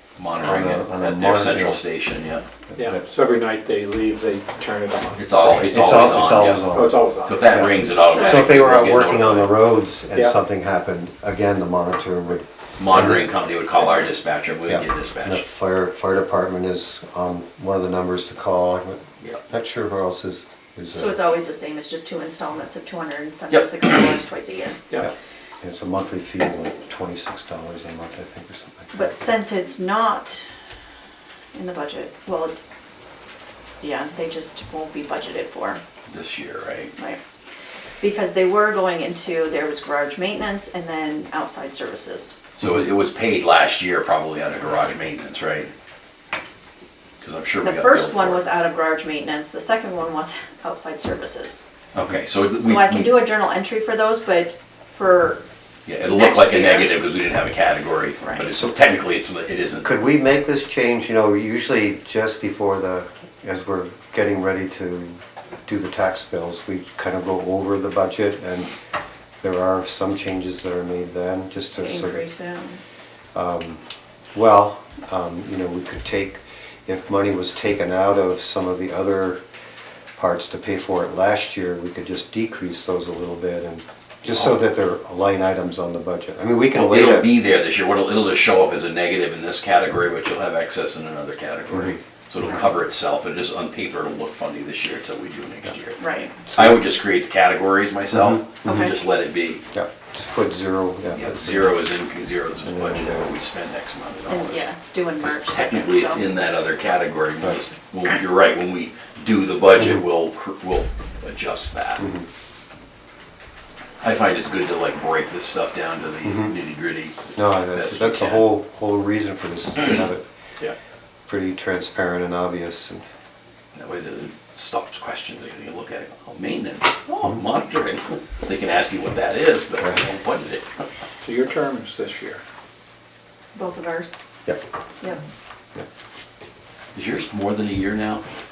Monitoring On a- it on a at their monitor. central station, yeah. Yeah, so every night they leave, they turn it on. It's all, it's It's al- always it's on, always yeah. on. Oh, it's always on. So if that Yeah. rings, it automatically. So if they were will out get working on the notified. roads and Yeah. something happened, again, the monitor would. Monitoring company would call our dispatcher, and we Yeah. would get And The dispatched. fire, fire department is um, one of the numbers to call. I'm Yep. not sure who else is, is. uh, So it's always the same, it's just two installments of $276 twice a year. Yeah, It's a monthly fee of like twenty-six dollars a month, I think, or something. like But that. since it's not in the budget, well, it's, yeah, they just won't be budgeted for. This year, right? Right. Because they were going into, there was garage maintenance and then outside services. So it it was paid last year probably out of garage maintenance, right? Because I'm sure we The got. first billed one for it. was out of garage maintenance, the second one was outside services. Okay, so it- we. So I can do a journal entry for those, but for, Yeah, it'll look next like a year. negative because we didn't have a category, Right. but it's, technically it's, it isn't. Could we make this change, you know, usually just before the, as we're getting ready to do the tax bills, we kind of go over the budget and there are some changes that are made then, just to. sort of- increase in, Well, um, you know, we could take, if money was taken out of some of the other parts to pay for it last year, we could just decrease those a little bit and, just so that they're line items on the budget. I mean, we can Well, wait It'll a, be there this year, What'll- it'll just show up as a negative in this category, but you'll have excess in another category. Mhm. So it'll cover itself, it is on paper, it'll look funny this year until we do it next year. right, I would just create the categories myself, Mhm. and Okay. just let it be, yeah, just put zero, Yeah, yeah. zero is in, zero is in budget, and what we spend X amount of and dollars. yeah, it's due in March Because second, technically, it's so. in that other category, we'll just, well, you're right, when we do the Mm-hmm. budget, we'll, cr- we'll adjust that. I find it's good to like break this stuff down to the nitty gritty. Mm-hmm. No, that's, that's the whole, whole reason for this, is to have it yeah. pretty transparent and obvious and. That way the stops questions, they can look at it, oh, maintenance, oh, Mm-hmm. monitoring. They can ask you what that is, but I don't budget it. So your term is this year. Both of ours, Yep. yep. Is yours more than a year now?